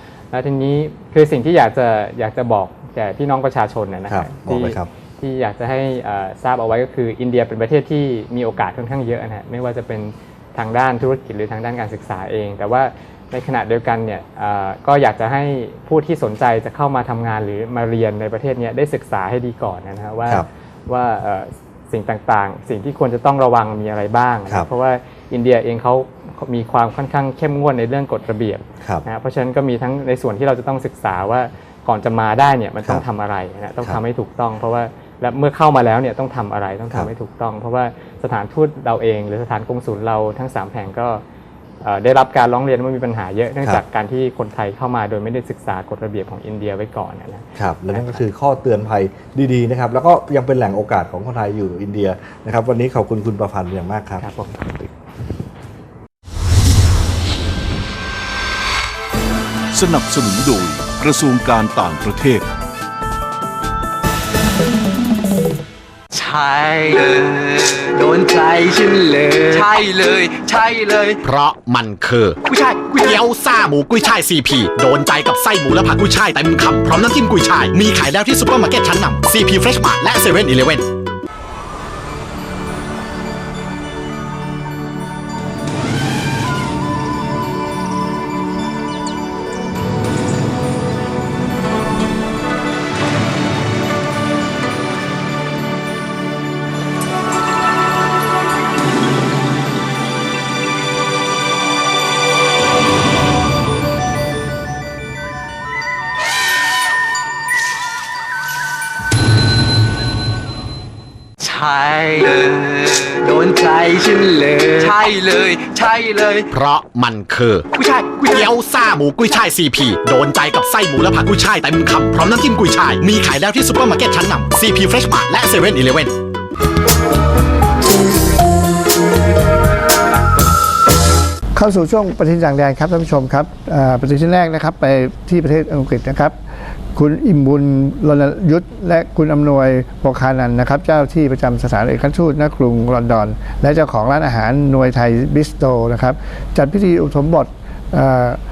แล้วทีนี้คือสิ่งที่อยากจะอยากจะบอกแก่พี่น้องประชาชนนะนะคครัรับบบอกที่เลยครับที่อยากจะให้เอ่อทราบเอาไว้ก็คืออินเดียเป็นประเทศที่มีโอกาสค่อนข้างเยอะนะฮะไม่ว่าจะเป็นทางด้านธุรกิจหรือทางด้านการศึกษาเอง แต่ว่าในขณะเดียวกันเนี่ยเอ่อก็อยากจะให้ผู้ที่สนใจจะเข้ามาทำงานหรือมาเรียนในประเทศเนี้ได้ศึกษาให้ดีก่อนนะฮะว่าครับว่าเอ่อ สิ่งต่างๆ สิ่งที่ควรจะต้องระวังมีอะไรบ้างนะครับเพราะว่าอินเดียเองเขามีความค่อนข้างเข้มงวดในเรื่องกฎระเบียบครับนะฮะเพราะฉะนั้นก็มีทั้งในส่วนที่เราจะต้องศึกษาว่าก่อนจะมาได้เนี่ยมันต้องครับทำอะไรนะต้องครับทำให้ถูกต้อง เพราะว่าและเมื่อเข้ามาแล้วเนี่ยต้องทำอะไรต้องครัทำบให้ถูกต้อง เพราะว่าสถานทูตเราเอง หรือสถานกงศูลเราทั้งสามแห่งก็เอ่อ ได้รับการร้องเรียนว่ามีปัญหาเยอะเนื่องจากการที่คนไทยเข้ามาโดยไม่ได้ศึกษากฎระเบียบของอินเดียไว้ก่อนนะนะครับและนั่นก็คือข้อเตือนภัยดีๆนะครับ แล้วก็ยังเป็นแหล่งโอกาสของคนไทยอยู่อินเดียนะครับ วันนี้ขอบคุณคุณประพันธ์อย่างมากครับครับผมสนับสนุนโดยกระทรวงการต่างประเทศ ใช่เลยโดนใจฉันเลย ใช่เลย ใช่เลยเพราะมันคือกุ้ยช่ายกุ้ยช่ายเกี๊ยวซ่าหมูกุ้ยช่ายซีพีโดนใจกับไส้หมูและผักกุ้ยช่ายเต็มคำพร้อมน้ำจิ้มกุ้ยช่าย มีขายแล้วที่ซุปเปอร์มาร์เก็ตชั้นนำซีพีเฟรชมาร์และเซเว่นอีเลเว่น เลย เพราะมันคือกุ้ยช่ายกุ้ยช่ายเกี๊ยวซ่าหมูกุ้ยช่ายซีพีโดนใจกับไส้หมูและผักกุ้ยช่ายเต็มคำพร้อมน้ำจิ้มกุ้ยช่าย มีขายแล้วที่ซุปเปอร์มาร์เก็ตชั้นนำซีพีเฟรชมาร์และเซเว่นอีเลเว่นเข้าสู่ช่วงปฏิทินต่างแดนครับท่านผู้ชมครับอ่าปฏิทินแรกนะครับไปที่ประเทศอังกฤษนะครับ คุณอิ่มบุญรณยุทธและคุณอำนวยโภคานันนะครับ เจ้าที่ประจำสถานเอกอัครทูตณกรุงลอนดอน และเจ้าของร้านอาหารนวยไทยบิสโตนะครับ จัดพิธีอุปสมบท